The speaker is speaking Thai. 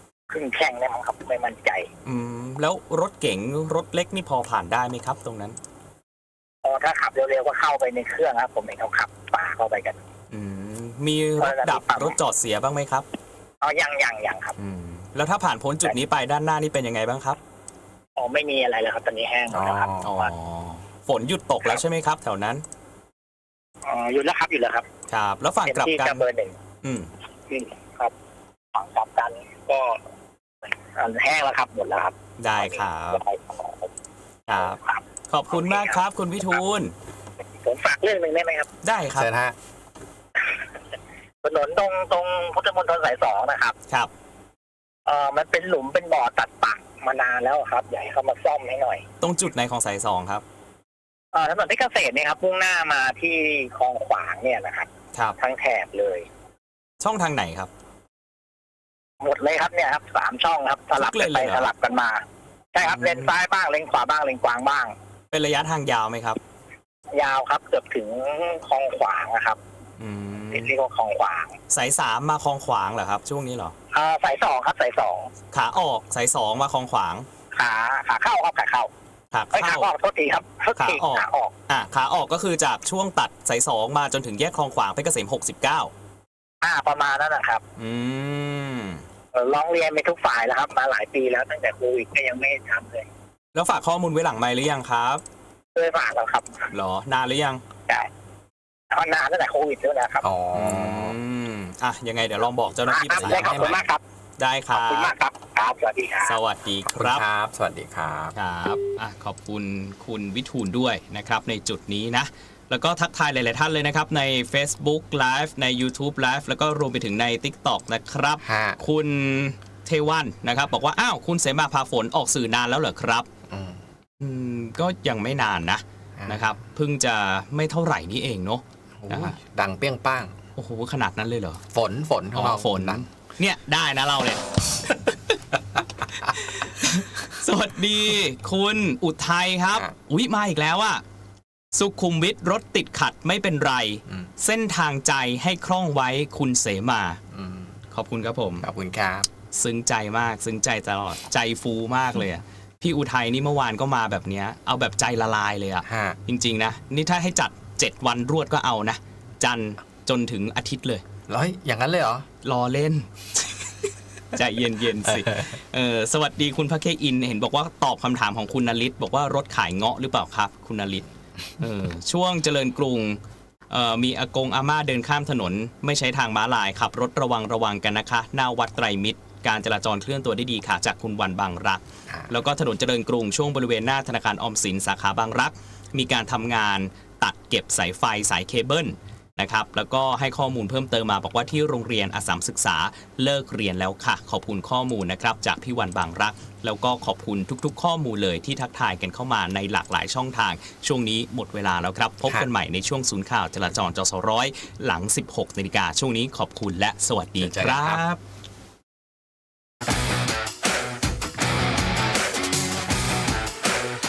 ครึ่งแข้งได้มั้งครับไม่มั่นใจ อืมแล้วรถเก๋งรถเล็กนี่พอผ่านได้ไหมครับ ตรงนั้นพอ ถ้าขับเร็วๆก็เข้าไปในเครื่องครับ ผมเห็นเขาขับป่าเข้าไปกัน อืมมีรถดับรถจอดเสียบ้างไหมครับอ๋อยังยังยังครับ อืมแล้วถ้าผ่านพ้นจุดนี้ไปด้านหน้านี่เป็นยังไงบ้างครับอ๋อไม่มีอะไรเลยครับตอนนี้แห้งหมดแล้วครับอ๋อฝนหยุดตกแล้วใช่ไหมครับ แถวนั้นอ๋ออยู่แล้วครับอยู่แล้วครับ ครับ แล้วฝั่งเป็นกลับที่กัจะนเบอร์หนึ่งอืมขึ้นครับฝั่งกลับกันก็อ่าแห้งแล้วครับหมดแล้วครับ ได้ครับได้ครับครับครับ ขอบคุณมากครับ คุณวิทูลผมฝากเรื่องหนึ่งได้ไหมครับ ได้ครับเชิญฮะถนนตรงตรงพุทธมณฑลสายสองนะครับ ครับ เอ่อมันเป็นหลุมเป็นบ่อตัดปักมานานแล้วครับอยากให้เขามาซ่อมให้หน่อย ตรงจุดไหนของสายสองครับเอ่อถนนที่เกษตรเนี่ยครับมุ่งหน้ามาที่คลองขวางเนี่ยนะครับครับ ทั้งแถบเลย ช่องทางไหนครับ หมดเลยครับเนี่ยครับสามช่องครับสลับทุกเลกันนไปเลยเหรอ สลับกันมาใช่ครับอืมเลนซ้ายบ้างเลนขวาบ้างเลนกลางบ้าง เป็นระยะทางยาวไหมครับ ยาวครับเกือบถึงคลองขวางนะครับอืมเรียกว่าคลองขวางสายสามมาคลองขวางเหรอครับ ช่วงนี้เหรอเอ่อสายสองครับสายสองขาออกสายสองมาคลองขวางขาขาเข้าครับขาเข้าขาไอ้ยขาเข้าออกโทษทีครับโทษทีขาออกขาออกอะขาออกก็คือจากช่วงตัดสายสองมาจนถึงแยกคลองขวางเพชรเกษม69อ่าประมาณนั้นนะครับอืม เอ่อร้องเรียนไปทุกฝ่ายแล้วครับ มาหลายปีแล้วตั้งแต่โควิดก็ยังไม่ทำเลย แล้วฝากข้อมูลไว้หลังไมค์หรือยังครับเคยฝากแล้วครับหรอนานหรือยังตอนนานตั้งแต่โควิดแล้วนะครับอ๋ออืมอะยังไงเดี๋ยวลองบอกเจ้าหน้าที่คปรับระสานได้ขอบคุณมากครับได้คขอบรัคุณมาบกครับครับสวัสดีครับ สวัสดีคขอบคุณรับครับ สวัสดีครับ ครับอะขอบคุณคุณวิทูลด้วยนะครับในจุดนี้นะ แล้วก็ทักทายหลาย ๆ ท่านเลยนะครับ ใน Facebook Live ใน YouTube Live แล้วก็รวมไปถึงใน TikTok นะครับ ฮะ คุณเทเทวันนะครับ บอกว่า อ้าว คุณเสมาพาฝนออกสื่อนานแล้วเหรอครับ อืมอืมก็ยังไม่นานนะอ่านนะครับเพิ่งจะไม่เท่าไหร่นี้เองเนาะ โอ้นะยฮะ ดังเปี้ยงป้าง โอ้โหขนาดนั้นเลยเหรอฝนฝนของเราฝนดังเนี่ยได้นะเราเนี่ย สวัสดีคุณอุทัยครับครับ อุ๊ยมาอีกแล้วอะสุขุมวิทรถติดขัดไม่เป็นไร อืมเส้นทางใจให้คล่องไว้คุณเสมา อืมขอบคุณครับผม ขอบคุณครับ ซึ้งใจมาก ซึ้งใจตลอดใจฟูมากเลยอะ พี่อุทัยนี่เมื่อวานก็มาแบบเนี้ยเอาแบบใจละลายเลยอะฮะจริงๆนะนี่ถ้าให้จัด 7 วันรวดก็เอานะ จันทร์จนถึงอาทิตย์เลย ร้อยอย่างนั้นเลยเหรอ รอเล่น ใจเย็นๆสิเออสวัสดีคุณพระเคอิน เห็นบอกว่าตอบคำถามของคุณนลิศบอกว่ารถขายเงาะหรือเปล่าครับ คุณนลิศเออช่วงเจริญกรุงเอ่อมีอากงอาม่าเดินข้ามถนน ไม่ใช้ทางม้าลายขับรถระวังระวังกันนะคะ หน้าวัดไตรมิตร การจราจรเคลื่อนตัวได้ดีค่ะ จากคุณวันบางรักอ่าแล้วก็ถนนเจริญกรุงช่วงบริเวณหน้าธนาคารออมสินสาขาบางรัก มีการทำงานตัดเก็บสายไฟสายเคเบิลนะครับ แล้วก็ให้ข้อมูลเพิ่มเติมมาบอกว่าที่โรงเรียนอาสามศึกษาเลิกเรียนแล้วค่ะ ขอบคุณข้อมูลนะครับจากพี่วันบางรัก แล้วก็ขอบคุณทุกๆ ข้อมูลเลยที่ทักทายกันเข้ามาในหลากหลายช่องทาง ช่วงนี้หมดเวลาแล้วครับ พบกันใหม่ในช่วงศูนย์ข่าวจราจรจสร้อยหลัง 16นาฬิกาช่วงนี้ขอบคุณและสวัสดีเจอคกันรัครับบ